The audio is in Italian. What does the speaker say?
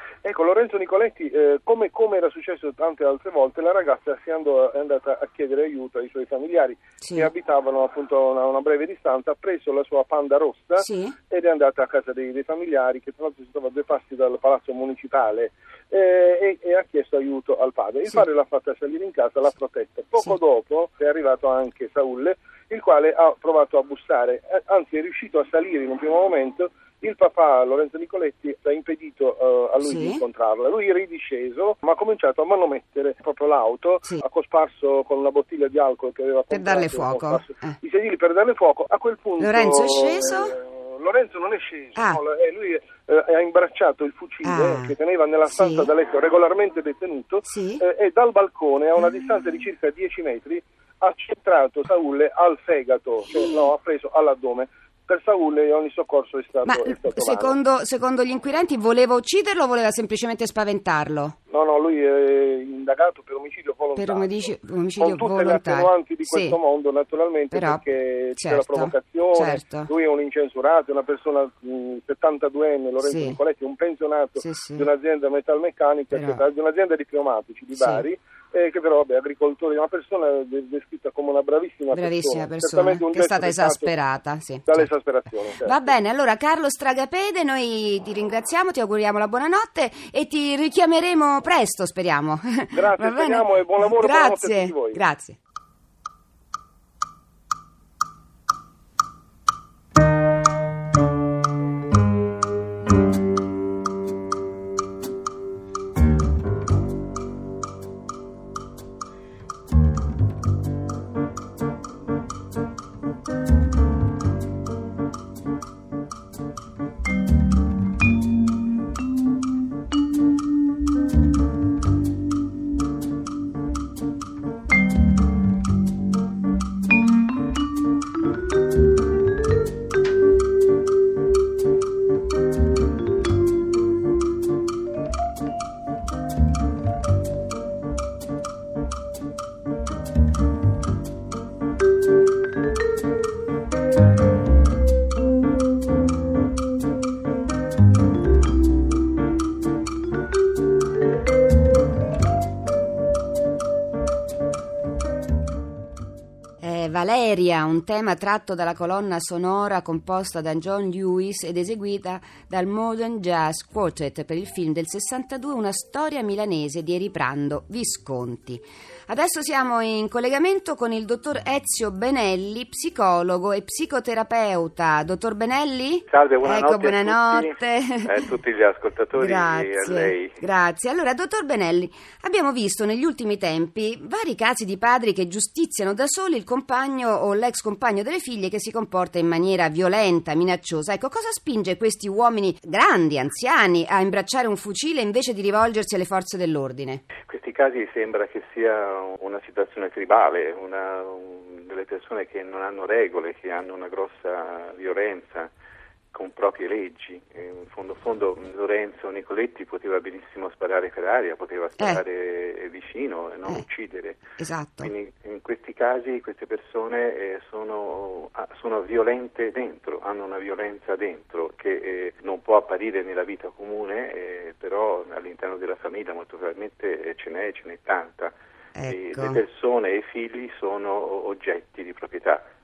Ecco, Lorenzo Nicoletti, eh, come, come era successo tante altre volte, la ragazza si andò, è andata a chiedere aiuto ai suoi familiari Sì. che abitavano appunto a una, una breve distanza, ha preso la sua panda rossa Sì. ed è andata a casa dei, dei familiari che tra l'altro si trova a due passi dal palazzo municipale eh, e, e ha chiesto aiuto al padre. Il Sì. padre l'ha fatta salire in casa, l'ha protetta. Poco dopo è arrivato anche Saulle, il quale ha provato a bussare, eh, anzi è riuscito a salire in un primo momento. Il papà Lorenzo Nicoletti ha impedito eh, a lui Sì. di incontrarla. Lui era ridisceso, ma ha cominciato a manomettere proprio l'auto, Sì. ha cosparso con una bottiglia di alcol che aveva Per comprato, darle fuoco. Eh. I sedili per darle fuoco. A quel punto Lorenzo è sceso? eh, Lorenzo non è sceso, Ah. no, eh, lui eh, ha imbracciato il fucile Ah. che teneva nella Sì. stanza da letto regolarmente detenuto Sì. eh, e dal balcone a una Ah. distanza di circa 10 metri ha centrato Saulle al fegato, cioè, no, ha preso all'addome. Per Saulle ogni soccorso è stato, Ma è stato vano. secondo, secondo gli inquirenti voleva ucciderlo o voleva semplicemente spaventarlo? No, no, lui è indagato per omicidio volontario. Per omicidio- omicidio con tutte volontario. le attenuanti di Sì. questo mondo, naturalmente, Però, perché c'è certo, la provocazione, certo. lui è un incensurato, è una persona mh, 72enne, Lorenzo Sì. Nicoletti, un pensionato Sì, sì. di un'azienda metalmeccanica, Però- eccetera, di un'azienda di pneumatici di. Bari, eh, che però vabbè, agricoltore, una persona de- descritta come una bravissima, Bravissima persona, un che è stata esasperata. Sì, certo. Dall'esasperazione, certo. Va bene, allora Carlo Stragapede, noi ti ringraziamo, ti auguriamo la buonanotte e ti richiameremo presto, speriamo. Grazie, speriamo, e buon lavoro, Grazie, grazie. Valeria, un tema tratto dalla colonna sonora composta da John Lewis ed eseguita dal Modern Jazz Quartet per il film del 62 Una storia milanese di Eriprando Visconti. Adesso siamo in collegamento con il dottor Ezio Benelli, psicologo e psicoterapeuta. Dottor Benelli? Salve, buonanotte. Ecco, buonanotte. A tutti, a tutti gli ascoltatori Grazie. Grazie. Allora, dottor Benelli, abbiamo visto negli ultimi tempi vari casi di padri che giustiziano da soli il compagno o l'ex compagno delle figlie che si comporta in maniera violenta, minacciosa. Ecco, cosa spinge questi uomini grandi, anziani, a imbracciare un fucile invece di rivolgersi alle forze dell'ordine? Questi casi sembra che sia una situazione tribale, una, un, delle persone che non hanno regole, che hanno una grossa violenza con proprie leggi. In fondo, fondo Lorenzo Nicoletti poteva benissimo sparare per aria, poteva sparare eh. vicino e non eh. uccidere. Esatto. Quindi in questi casi queste persone eh, sono, ah, sono, violente dentro, hanno una violenza dentro che eh, non può apparire nella vita comune, eh, però all'interno della famiglia molto probabilmente eh, ce n'è, ce n'è tanta. Ecco. Le persone e i figli sono oggetti di proprietà